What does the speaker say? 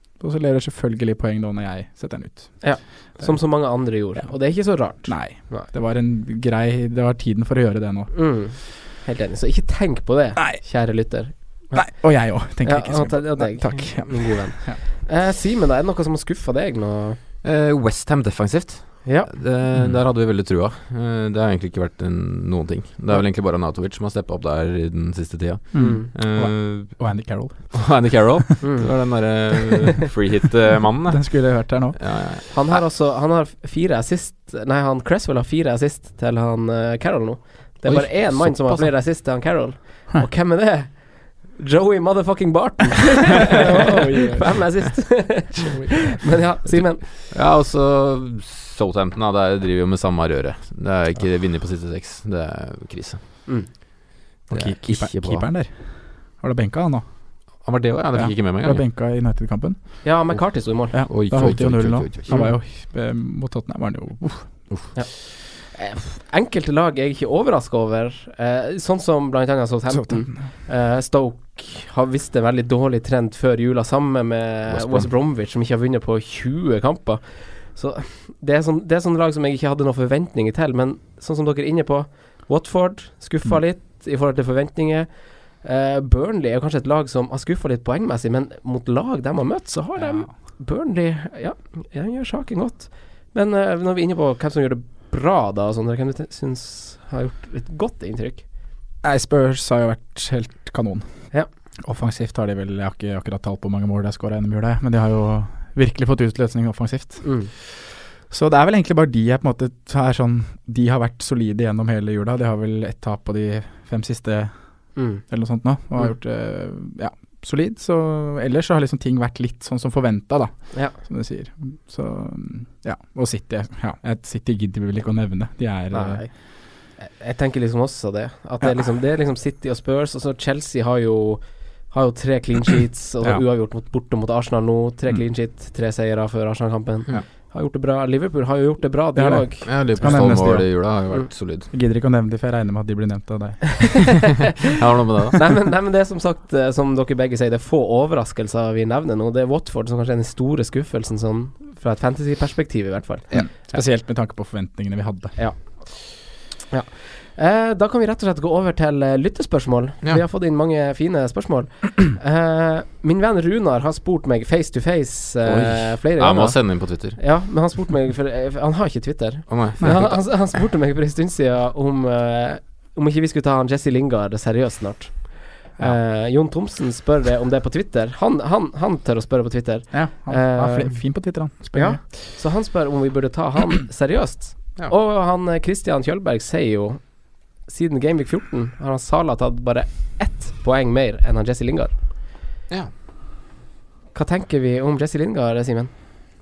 Og så leverer selvfølgelig poeng da når jeg setter den ut. Som så mange andre gjorde. Og det er ikke så rart. Nei. Nei. Det var en grei Det var tiden for å gjøre det nå. Mm. Helt enig. Så ikke tenk på det, Nei. kjære lytter. Nei. Og jeg òg, tenker Ja, jeg ikke så og mye deg- og på. Nei, deg. Takk. Ja. Min gode venn. Ja. Eh, Simen, da, er det noe som har skuffa deg nå? Eh, Westham defensivt. Ja. Det, Mm. Der hadde vi veldig trua. Eh, det har egentlig ikke vært en, noen ting. Det er vel egentlig bare Natovic som har steppa opp der i den siste tida. Mm. Eh, Og Andy Carroll. og Andy Carroll. Det Mm. var den derre eh, free hit-mannen. Den skulle jeg hørt her nå. Ja, ja, ja. Han har altså Han har fire assist Nei, han Cresswell har fire assist til han eh, Carroll nå. Det er Oi, bare én mann som har såpass, flere assist til han Carroll. Hæ. Og hvem er det? Joey motherfucking Barton. Oi, oi. Fem assist. Men ja, Simen. ja og så Southampton. Da, der driver jo med samme røret. Det er ikke vinner på siste seks. Det er krise. Mm. Og Det er keep- keeper, ikke bra. keeperen der. Har du benka han nå? Han var det òg, ja. Det fikk jeg ikke med meg Har du engang. benka i United-kampen? Ja, McCarthy sto i mål. Ja, Oi, da oi, holdt de jo oi, nullen oi, nå. oi, oi. Han var jo eh, mot Tottenham var han jo uff. Enkelte lag er jeg ikke overraska over, eh, sånn som blant annet Southampton. Eh, Stoke har vist en veldig dårlig trend før jula, sammen med West Brom. West Bromwich, som ikke har vunnet på 20 kamper. Så det er, sånn, det er sånne lag som jeg ikke hadde noen forventninger til, men sånn som dere er inne på, Watford Mm. skuffa litt i forhold til forventninger. Eh, Burnley er jo kanskje et lag som har skuffa litt poengmessig, men mot lag de har møtt, så har Ja. de Burnley Ja, han gjør saken godt. Men eh, når vi er inne på hvem som gjør det bra, da, og sånn, hvem du te- syns har gjort et godt inntrykk? Nei, Spurs har jo vært helt kanon. Ja. Offensivt har de vel Jeg har ikke akkurat tall på hvor mange mål de har skåra gjennom jula, men de har jo virkelig fått utløsning offensivt. Mm. Så det er vel egentlig bare de jeg på en måte er sånn De har vært solide gjennom hele jula. De har vel ett tap på de fem siste Mm. eller noe sånt nå, og har Mm. gjort det ja, solid. Så ellers så har liksom ting vært litt sånn som forventa, da, Ja. som du sier. Så ja. Og City. Ja, jeg- City gidder vi vel ikke å nevne. De er eh, Nei. Jeg, jeg tenker liksom også det. At det er Ja. liksom, det er liksom City og Spurs, og så Chelsea har jo har jo tre clean sheets, og så Ja. uavgjort mot, borte mot Arsenal nå. Tre Mm. clean sheet, tre seire før Arsenal-kampen. Ja. Har gjort det bra. Liverpool har jo gjort det bra, de Det har òg. det. Ja, Han Liverpools er tolv neste, mål ja. i jula har jo Mm. vædt solid. jeg Gidder ikke å nevne dem, for jeg regner med at de blir nevnt av deg. Jeg har noe med det, da. nei, men, nei, men det er som sagt, eh, som dere begge sier, det er få overraskelser vi nevner nå. Det er Watford som kanskje er den store skuffelsen, sånn fra et fantasy-perspektiv i hvert fall. Spesielt med tanke på forventningene vi hadde. Eh, da kan vi rett og slett gå over til eh, lyttespørsmål. Ja. Vi har fått inn mange fine spørsmål. Eh, min venn Runar har spurt meg face to face eh, flere Jeg må ganger. sende inn på Twitter. Ja, men han spurte meg for, eh, for Han har ikke Twitter. Å nei. Men han, han, han spurte meg for en stund siden om, eh, om ikke vi skulle ta han Jesse Lingard seriøst snart. Eh, Jon Thomsen spør det om det er på Twitter. Han, han, han tør å spørre på Twitter. Ja, han er Eh, fli- fin på Twitter, han. Spør Ja. mye. Så han spør om vi burde ta han seriøst. Ja. Og han eh, Christian Kjølberg sier jo siden Gameweek 14 har han Sala tatt bare ett poeng mer enn han Jesse Lingard. Ja. Hva tenker vi om Jesse Lingard, Simen?